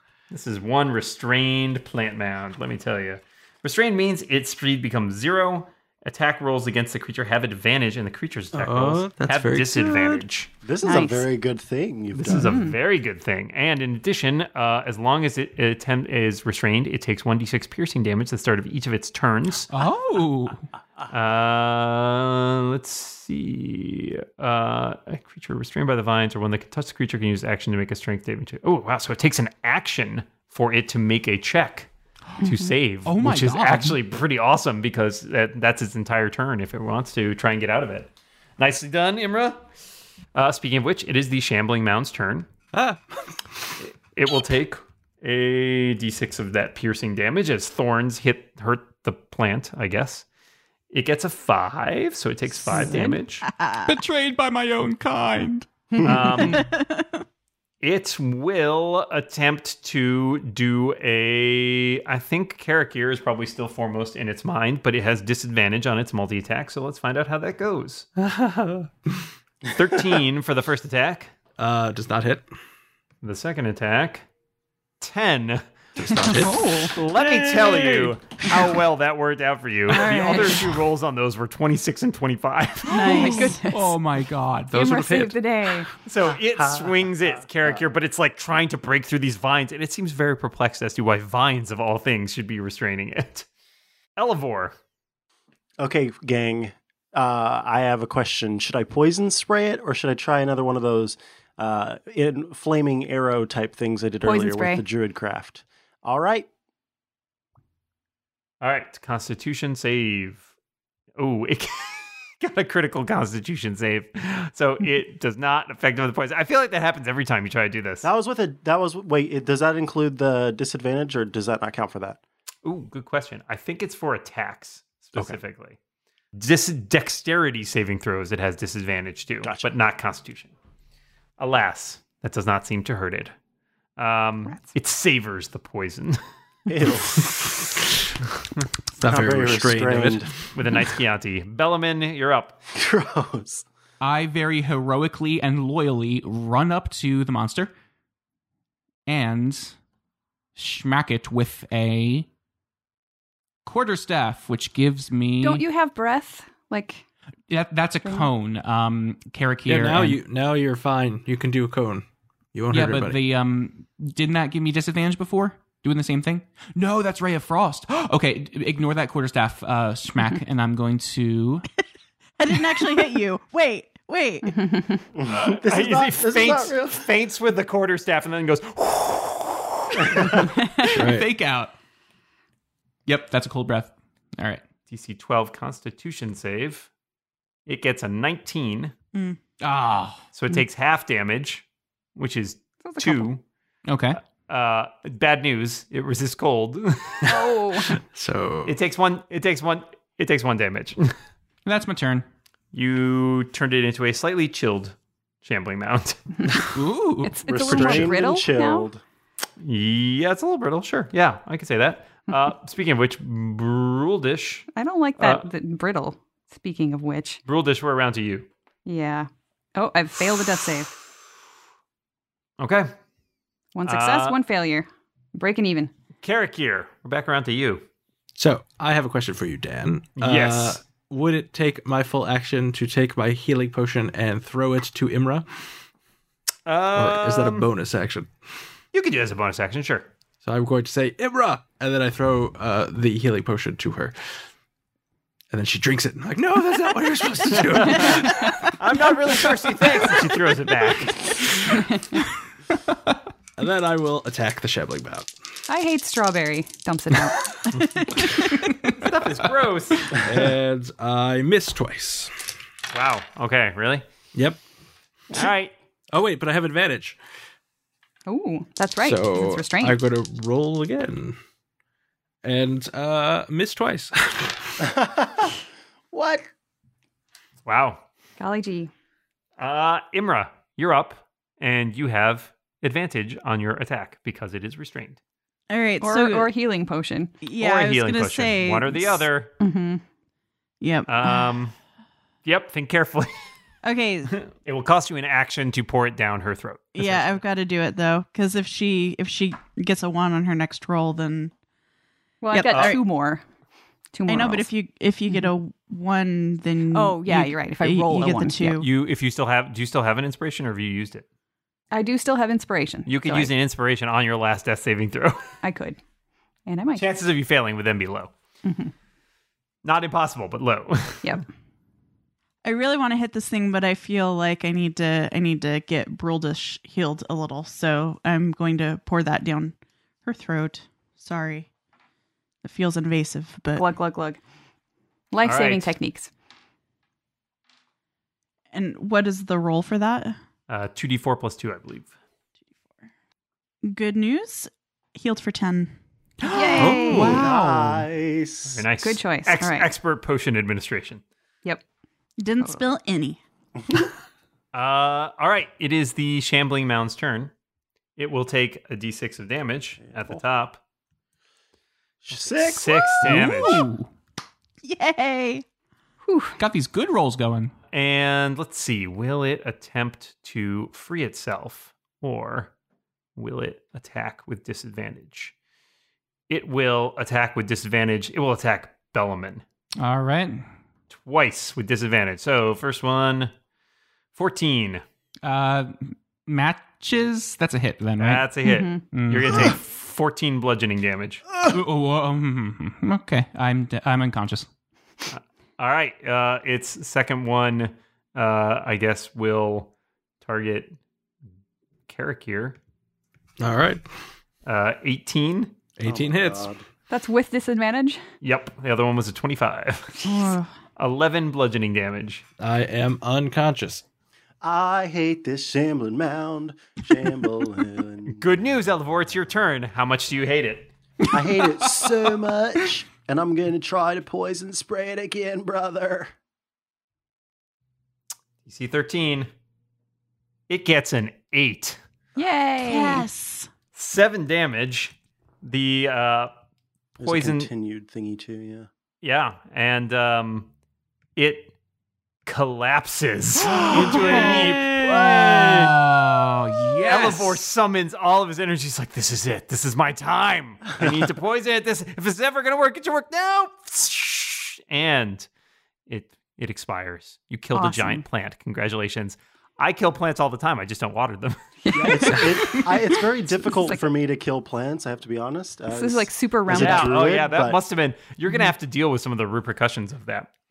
this is one restrained plant mound. Let me tell you, restrained means its speed becomes zero. Attack rolls against the creature have advantage, and the creature's attack Oh, rolls that's have very good. disadvantage. This is a Nice. very good thing you've This done. is a very good thing. And in addition, uh, as long as it, it attempt is restrained, it takes 1d6 piercing damage at the start of each of its turns. oh. Uh, let's see. Uh, a creature restrained by the vines, or one that can touch the creature, can use action to make a strength saving check. Oh wow! So it takes an action for it to make a check to save, my which is God. actually pretty awesome because that, that's its entire turn if it wants to try and get out of it. Nicely done, Imra. Uh, speaking of which, it is the shambling mound's turn. Ah. It will take a d6 of that piercing damage as thorns hit hurt the plant, I guess. It gets a five, so it takes five damage. Betrayed by my own kind. Um, it will attempt to do a. I think Karakir is probably still foremost in its mind, but it has disadvantage on its multi attack, so let's find out how that goes. 13 for the first attack. Uh, does not hit. The second attack, 10. Oh. Let me tell you how well that worked out for you. the other two rolls on those were 26 and 25. Nice. Oh my god. Those would have hit. saved the day. so it swings its character, but it's like trying to break through these vines, and it seems very perplexed as to why vines, of all things, should be restraining it. Elevore. Okay, gang. Uh, I have a question. Should I poison spray it, or should I try another one of those uh, in flaming arrow type things I did Poison earlier spray. with the druid craft? All right. All right, Constitution save. Oh, it got a critical Constitution save, so it does not affect other points. I feel like that happens every time you try to do this. That was with a. That was wait. It, does that include the disadvantage, or does that not count for that? Ooh, good question. I think it's for attacks specifically. Dis- dexterity saving throws it has disadvantage too, Gotcha. but not constitution. Alas, that does not seem to hurt it. Um, it savors the poison Ew. It's not, very, restrained. of it. with a nice Chianti. Bellamin, you're up. Gross. I very heroically and loyally run up to the monster and smack it with a quarterstaff, which gives Mm-hmm. me Don't you have breath? Like, That, that's a cone. Um, Karakir. Yeah, now and- you now you're fine. You can do a cone. You won't Yeah, hurt but everybody. the um, didn't that give me disadvantage before? Doing the same thing? No, that's Ray of Frost. okay, d- ignore that quarterstaff uh, smack, and I'm going to. I didn't actually hit you. Wait, wait. Mm-hmm. This is, He not, faints, this is not real. faints with the quarterstaff and then goes, Right. Fake out. Yep, that's a cold breath. All right. DC 12 constitution save. It gets a 19, Ah, so Hmm. it takes half damage, which is That's a two. okay. Uh, bad news, it resists cold. oh, so It takes one. It takes one. It takes one damage. That's my turn. you turned it into a slightly chilled shambling mound. Ooh, it's, it's a little more brittle now. yeah, it's a little brittle. Sure. Yeah, I could say that. Uh, speaking of which, Bruldish. I don't like that, Uh, that brittle. Speaking of which, Bruldish, we're around to you. yeah. Oh, I've failed a death save. Okay. One success, Uh, one failure. Breaking even. Karakir, we're back around to you. so I have a question for you, Dan. Uh, yes. would it take my full action to take my healing potion and throw it to Imra, or is that a Um, bonus action? You could do that as a bonus action, sure. So I'm going to say Imra, and then I throw uh, the healing potion to her, and then she drinks it. And I'm like, no, that's not what you're supposed to do. I'm not really thirsty, thanks. And she throws it back. and then I will attack the shambling mound. I hate strawberry. Dumps it out. Stuff is gross. and I miss twice. Wow. Okay, really? Yep. All right. Oh wait, but I have advantage. Ooh, that's right. 'cause So it's restrained. I'm going to roll again, and uh, miss twice. What? Wow. Golly gee. Uh, Imra, you're up, and you have advantage on your attack because it is restrained. All right. Or, so or healing potion. yeah, or I a was healing gonna potion. say One or the other. hmm Yep. Um, yep, think carefully. okay. it will cost you an action to pour it down her throat. Yeah, I've got to do it though, because if she if she gets a one on her next roll, then Well, Yep. I've got Uh, two more. Two more. I know. But if you if you get a one, then Oh, yeah, you- you're right. If I you- roll you a get one, the yeah. two. You, if you still have, do you still have an inspiration, or have you used it? I do still have inspiration. You could so use I, an inspiration on your last death saving throw. I could. And I might. Chances of you failing would then be low. Mm-hmm. Not impossible, but low. Yep. I really want to hit this thing, but I feel like I need to I need to get Bruldish healed a little, so I'm going to pour that down her throat. Sorry, it feels invasive, but Glug, glug, glug. Life saving right. techniques. and what is the roll for that? Uh, 2d4 plus 2, I believe. Good news, healed for ten. Yay. Nice. Very nice. Good choice. Ex- All right. Expert potion administration. Yep. Didn't Oh. spill any. Uh, all right. It is the shambling mound's turn. It will take a d6 of damage at the top. Six. Six damage. Ooh, Yay! got these good rolls going. And let's see. Will it attempt to free itself or will it attack with disadvantage? It will attack with disadvantage. It will attack Bellamin All right. twice with disadvantage. So, first one 14. Uh, matches. That's a hit then, right? That's a hit. Mm. You're going to take 14 bludgeoning damage. Ooh, ooh, um, okay, I'm d- I'm unconscious. All right. Uh, its second one, uh, I guess, will target Karakir. All right, Uh, 18. Oh eighteen hits. That's with disadvantage. Yep. The other one was a 25. Ugh. 11 bludgeoning damage. I am unconscious. I hate this shambling mound. Shambling. Good news, Elvor. It's your turn. How much do you hate it? I hate it so much. And I'm going to try to poison spray it again, brother. DC 13. It gets an 8. Yay. Yes. 7 damage. The uh, There's a Poison- continued thingy, too, yeah. Yeah, and um, it collapses into a heap. Oh, yes. Elevor summons all of his energy. He's like, "This is it. This is my time. I need to poison it. This, if it's ever gonna work, it should work now." And it it expires. You killed a Awesome. giant plant. Congratulations. I kill plants all the time. I just don't water them. Yeah, it's, it, I, it's very difficult like- for me to kill plants. I have to be honest. Uh, This is like super Is round it yeah. up. true? Oh druid, yeah. That but- must have been. You're gonna have to deal with some of the repercussions of that.